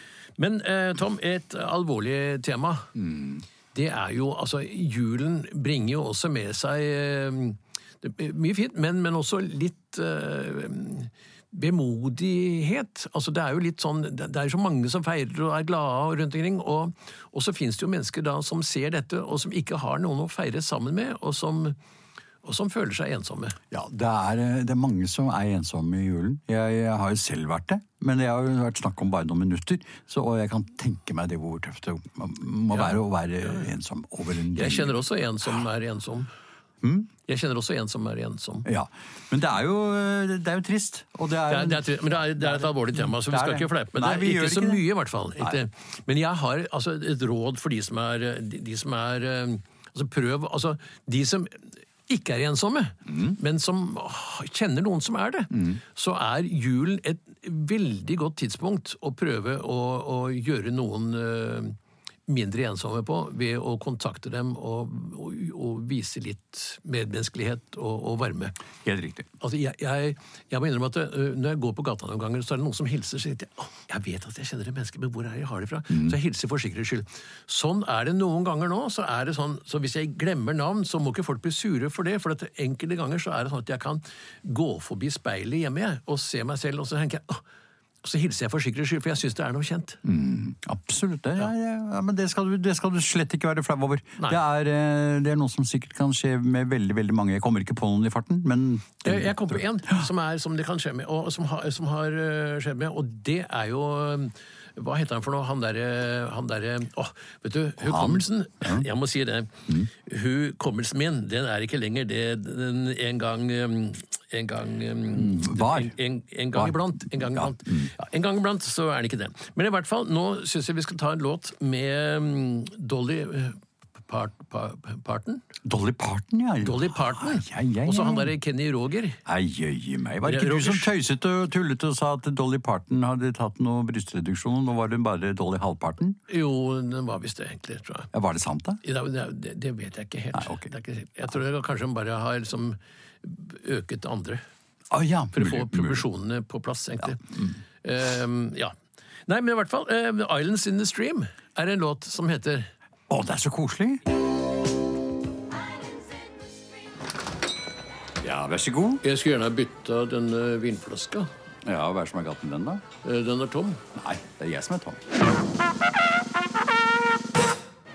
Men eh, Tom, et alvorlig tema. Det er jo Altså, julen bringer jo også med seg eh, det er mye fint, men, men også litt eh, Bemodighet. altså Det er jo litt sånn, det det er så mange som feirer og er glade og rundt omkring. Og, og så fins det jo mennesker da som ser dette, og som ikke har noen å feire sammen med, og som, og som føler seg ensomme. Ja, det er, eh, det er mange som er ensomme i julen. Jeg, jeg har jo selv vært det, men det har jo vært snakk om bare noen minutter. Så, og jeg kan tenke meg det hvor tøft det må må være å være ensom over en Jeg kjenner også en som er ensom. Jeg kjenner også en som er ensom. Ja, Men det er jo, eh, det er jo trist. Og det Det er, er, det er, tri- men det er, det er et alvorlig tema, så vi Det er skal det. ikke fleipe med Nei, det. vi gjør ikke så ikke det. mye, i hvert fall. Ikke. Men jeg har altså, et råd for de som er, de, de som er eh, altså, Prøv Altså, de som ikke er ensomme, Mm. men som ah, kjenner noen som er det, så er julen et veldig godt tidspunkt å prøve å, å gjøre noen eh, mindre ensomme på ved å kontakte dem og, og, og vise litt medmenneskelighet og, og varme. Helt riktig. Altså, jeg, jeg, jeg må innrømme at øh, Når jeg går på gata noen ganger, så er det noen som hilser. Så tenker jeg «Åh, jeg vet at jeg kjenner det mennesket, men hvor er det jeg har det fra? Så jeg hilser for sikkerhets skyld. Sånn er det noen ganger nå. så er det sånn, så Hvis jeg glemmer navn, så må ikke folk bli sure for det. For at enkelte ganger så er det sånn at jeg kan gå forbi speilet hjemme jeg, og se meg selv, og så tenker jeg «Åh, Og så hilser jeg for sikkerhets skyld, for jeg syns det er noe kjent. Mm, Absolutt. Det, er, eh, ja, men det, skal du, det skal du slett ikke være flau over. Nei. Det er, eh, det er noe som sikkert kan skje med veldig veldig mange. Jeg kommer ikke på noen i farten, men Jeg, jeg kom på en som, er, som det kan skje med, og som, har- som har eh, skjedd med, og det er jo eh, Hva heter han for noe? Han derre han der, Å, vet du, hukommelsen Jeg må si det. Mm. Hukommelsen min, den er ikke lenger det den en gang eh, en gang eh, Mm, Var. En, en, en gang Var. Mm. iblant. En gang iblant. Ja, en gang iblant så er den ikke det. Men i hvert fall, nå syns jeg vi skal ta en låt med mm, Dolly eh, Part, Part- Parton. Dolly Parton, ja. Dolly Parton. Ai, ai, ai, Og så han ai. derre Kenny Roger. Nei, jøye meg. Var det ikke du Rogers. som tøyset og tullet og sa at Dolly Parton hadde tatt noe brystreduksjon? Nå var det bare Dolly halvparten? Jo, den var visst det, egentlig, tror jeg. Ja, Var det sant, da? I dag- Det, det, det vet jeg ikke helt. Nei, ok. det er ikke, sikkert. jeg tror jeg kanskje han bare har liksom øket andre. Å ja, For mulig, å få mm. mulig. proporsjonene på plass, egentlig. Ehm, ja. Nei, men i hvert fall eh, 'Islands In The Stream' er en låt som heter Å, det er så koselig! Ja, vær så god. Jeg skulle gjerne ha bytta denne vinflaska. Ja, Hva er det som er galt med den, da? Eh, Den er tom. Nei, det er jeg som er tom.